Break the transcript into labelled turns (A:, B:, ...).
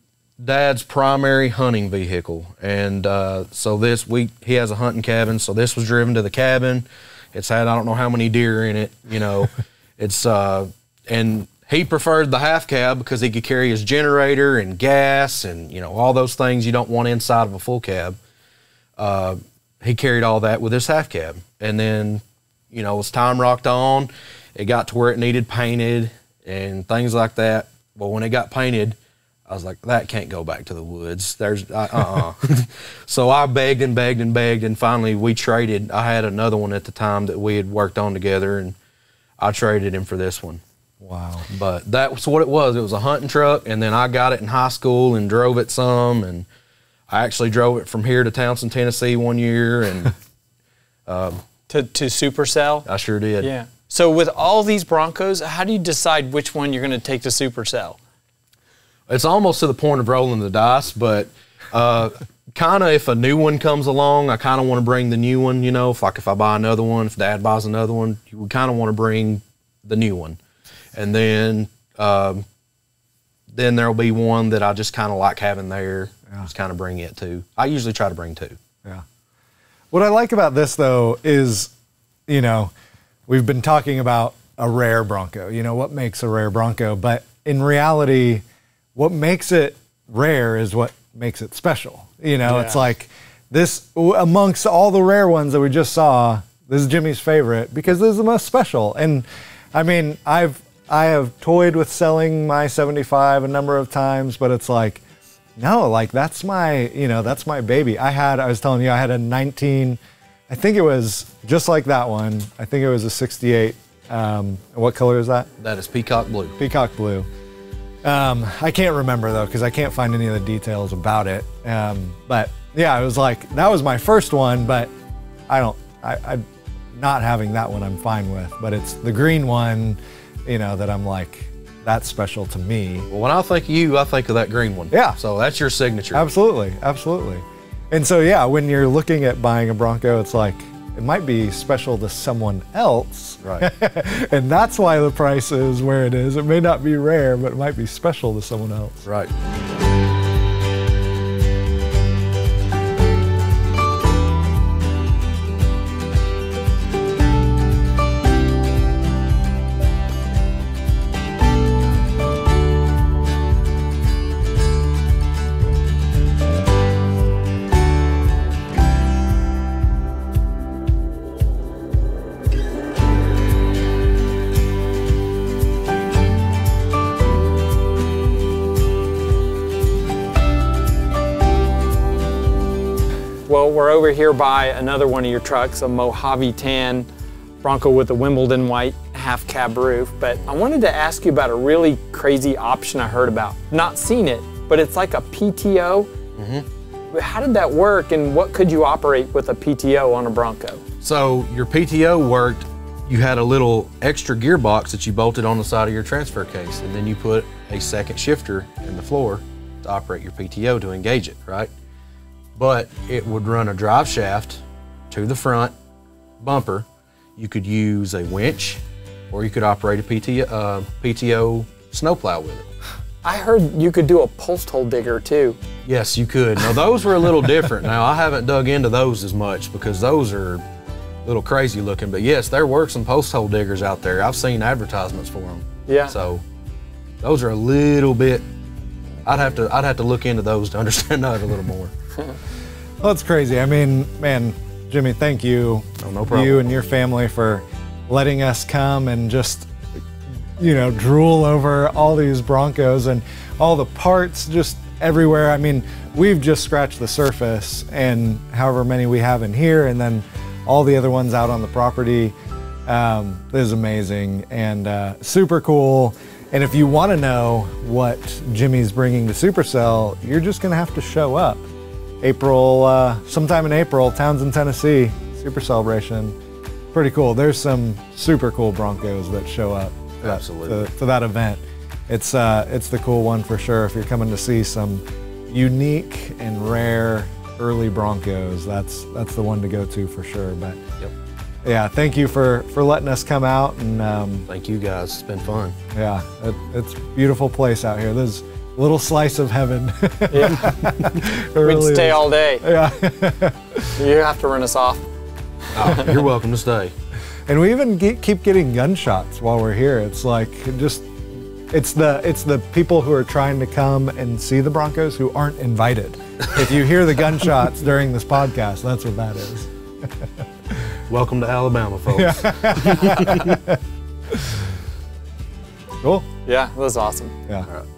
A: Dad's primary hunting vehicle, and uh, so this we he has a hunting cabin. So this was driven to the cabin. It's had I don't know how many deer in it. You know, it's uh, and he preferred the half cab because he could carry his generator and gas and you know all those things you don't want inside of a full cab. Uh, he carried all that with his half cab, and then you know as time rocked on, it got to where it needed painted and things like that. Well, when it got painted, I was like, that can't go back to the woods. There's uh uh so I begged and begged and begged, and finally we traded. I had another one at the time that we had worked on together, and I traded him for this one.
B: Wow.
A: But that's what it was. It was a hunting truck, and then I got it in high school and drove it some, and I actually drove it from here to Townsend, Tennessee one year, and
C: To to supercell.
A: I sure did.
C: Yeah. So with all these Broncos, how do you decide which one you're gonna take to supercell?
A: It's almost to the point of rolling the dice, but uh, kind of if a new one comes along, I kind of want to bring the new one. You know, if like if I buy another one, if Dad buys another one, we kind of want to bring the new one, and then um, then there'll be one that I just kind of like having there. Just kind of bring it to. I usually try to bring two.
B: Yeah. What I like about this though is, you know, we've been talking about a rare Bronco. You know, what makes a rare Bronco? But in reality, what makes it rare is what makes it special. You know, it's like this amongst all the rare ones that we just saw. This is Jimmy's favorite because this is the most special. And I mean, I've I have toyed with selling my 75 a number of times, but it's like no, like that's my, you know, that's my baby. I had, I was telling you, I had a 19, I think it was just like that one. I think it was a 68. Um, what color is that?
A: That is peacock blue.
B: Peacock blue. Um, I can't remember though, because I can't find any of the details about it. Um, but yeah, it was like, that was my first one, but I don't, I, I, not having that one I'm fine with. But it's the green one, you know, that I'm like, that's special to me.
A: Well, when I think of you, I think of that green one.
B: Yeah.
A: So that's your signature.
B: Absolutely, absolutely. And so, yeah, when you're looking at buying a Bronco, it's like it might be special to someone else.
A: Right.
B: and that's why the price is where it is. It may not be rare, but it might be special to someone else.
A: Right.
C: We're over here by another one of your trucks, a Mojave tan Bronco with a Wimbledon white half cab roof. But I wanted to ask you about a really crazy option I heard about. Not seen it, but it's like a PTO. Mm-hmm. How did that work, and what could you operate with a PTO on a Bronco?
A: So your PTO worked. You had a little extra gearbox that you bolted on the side of your transfer case, and then you put a second shifter in the floor to operate your PTO to engage it, right? But it would run a drive shaft to the front bumper. You could use a winch, or you could operate a PTO, uh, PTO snowplow with it.
C: I heard you could do a post hole digger too.
A: Yes, you could. Now those were a little different. Now I haven't dug into those as much because those are a little crazy looking. But yes, there were some post hole diggers out there. I've seen advertisements for them.
C: Yeah.
A: So those are a little bit. I'd have to I'd have to look into those to understand that a little more.
B: Well, that's crazy. I mean, man, Jimmy, thank you.
A: Oh, no problem.
B: You and your family for letting us come and just, you know, drool over all these Broncos and all the parts just everywhere. I mean, we've just scratched the surface and however many we have in here and then all the other ones out on the property. Um, is amazing and uh, super cool. And if you want to know what Jimmy's bringing to Supercell, you're just going to have to show up. April, uh, sometime in April, Townsend, Tennessee, Super Celebration. Pretty cool. There's some super cool Broncos that show up to that-
A: Absolutely.
B: to, to that event. It's uh, it's the cool one for sure. If you're coming to see some unique and rare early Broncos, that's that's the one to go to for sure. But
A: Yep.
B: yeah, thank you for for letting us come out and um,
A: Thank you guys. It's been fun.
B: yeah, it, it's a beautiful place out here. There's little slice of heaven.
C: Yeah. We'd
B: really
C: stay
B: is.
C: all day.
B: Yeah.
C: You have to run us off.
A: Oh, you're welcome to stay.
B: And we even get, keep getting gunshots while we're here. It's like just it's the it's the people who are trying to come and see the Broncos who aren't invited. if you hear the gunshots during this podcast, that's what that is.
A: Welcome to Alabama, folks.
B: Cool.
C: Yeah, that was awesome.
B: Yeah.